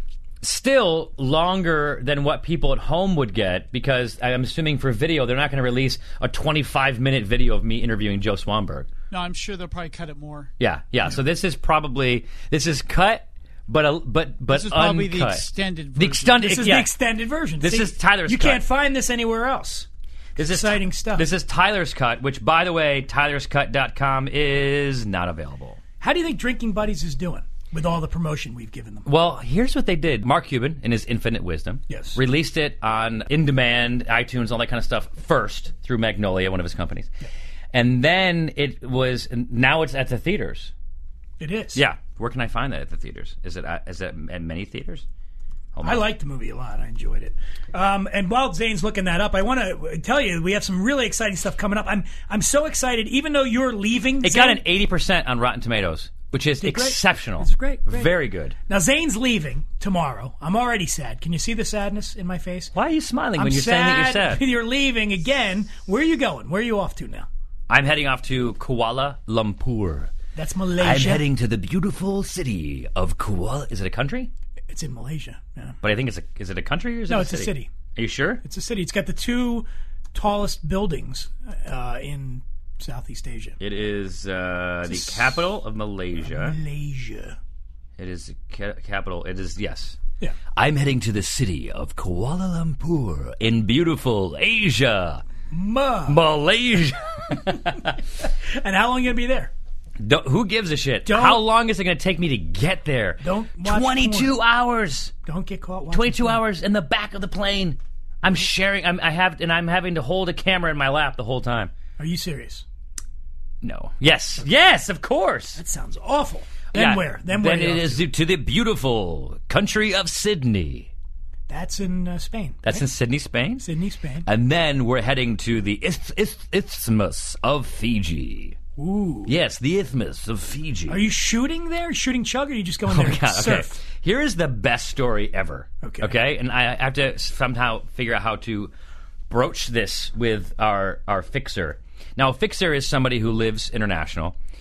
still longer than what people at home would get because I'm assuming for video they're not going to release a 25 minute video of me interviewing Joe Swanberg. No, I'm sure they'll probably cut it more. Yeah, yeah. So this is probably this is cut, but a, but but This is probably the uncut. extended The version. extended. this is yeah. the extended version. This See, is Tyler's You cut. can't find this anywhere else. This is exciting stuff. This is Tyler's cut, which by the way, tylerscut.com is not available. How do you think Drinking Buddies is doing with all the promotion we've given them? Well, here's what they did. Mark Cuban, in his infinite wisdom, Yes. released it on in demand, iTunes, all that kind of stuff first through Magnolia, one of his companies, and then it was now it's at the theaters. It is. Yeah, where can I find that at the theaters? Is it at, is it at many theaters? Hold I on. liked the movie a lot. I enjoyed it. Um, and while Zane's looking that up, I want to tell you we have some really exciting stuff coming up. I'm I'm so excited, even though you're leaving. It got an 80% on Rotten Tomatoes, which is great. exceptional. It's great, great. Very good. Now Zane's leaving tomorrow. I'm already sad. Can you see the sadness in my face? Why are you smiling I'm when you're sad. saying that you're sad? You're leaving again. Where are you going? Where are you off to now? I'm heading off to Kuala Lumpur. That's Malaysia. I'm heading to the beautiful city of Kuala. Is it a country? It's in Malaysia. Yeah. But I think it's a. Is it a country or is No, it a it's a city? city. Are you sure? It's a city. It's got the two tallest buildings uh, in Southeast Asia. It is uh, the capital of Malaysia. Malaysia. It is the ca- capital. It is yes. Yeah. I'm heading to the city of Kuala Lumpur in beautiful Asia, Ma. Malaysia. And how long are you gonna be there? Don't, who gives a shit? Don't- How long is it going to take me to get there? Don't watch 22 porn. hours. Don't get caught watching. 22 porn. hours in the back of the plane. I'm sharing. I'm, I have, and I'm having to hold a camera in my lap the whole time. Are you serious? No. Yes. Yes. Of course. That sounds awful. Then Yeah. where? Then where? Then you it off is to the beautiful country of Sydney. to? That's in uh, Spain. That's right? in Sydney, Spain. Sydney, Spain. And then we're heading to the isth- isth- isthmus of Fiji. Ooh. Yes, the isthmus of Fiji. Are you shooting there? Shooting chug, or are you just going there Yeah, to Oh, okay. surf? Here is the best story ever. Okay. Okay. And I have to somehow figure out how to broach this with our, our fixer. Now, a fixer is somebody who lives international,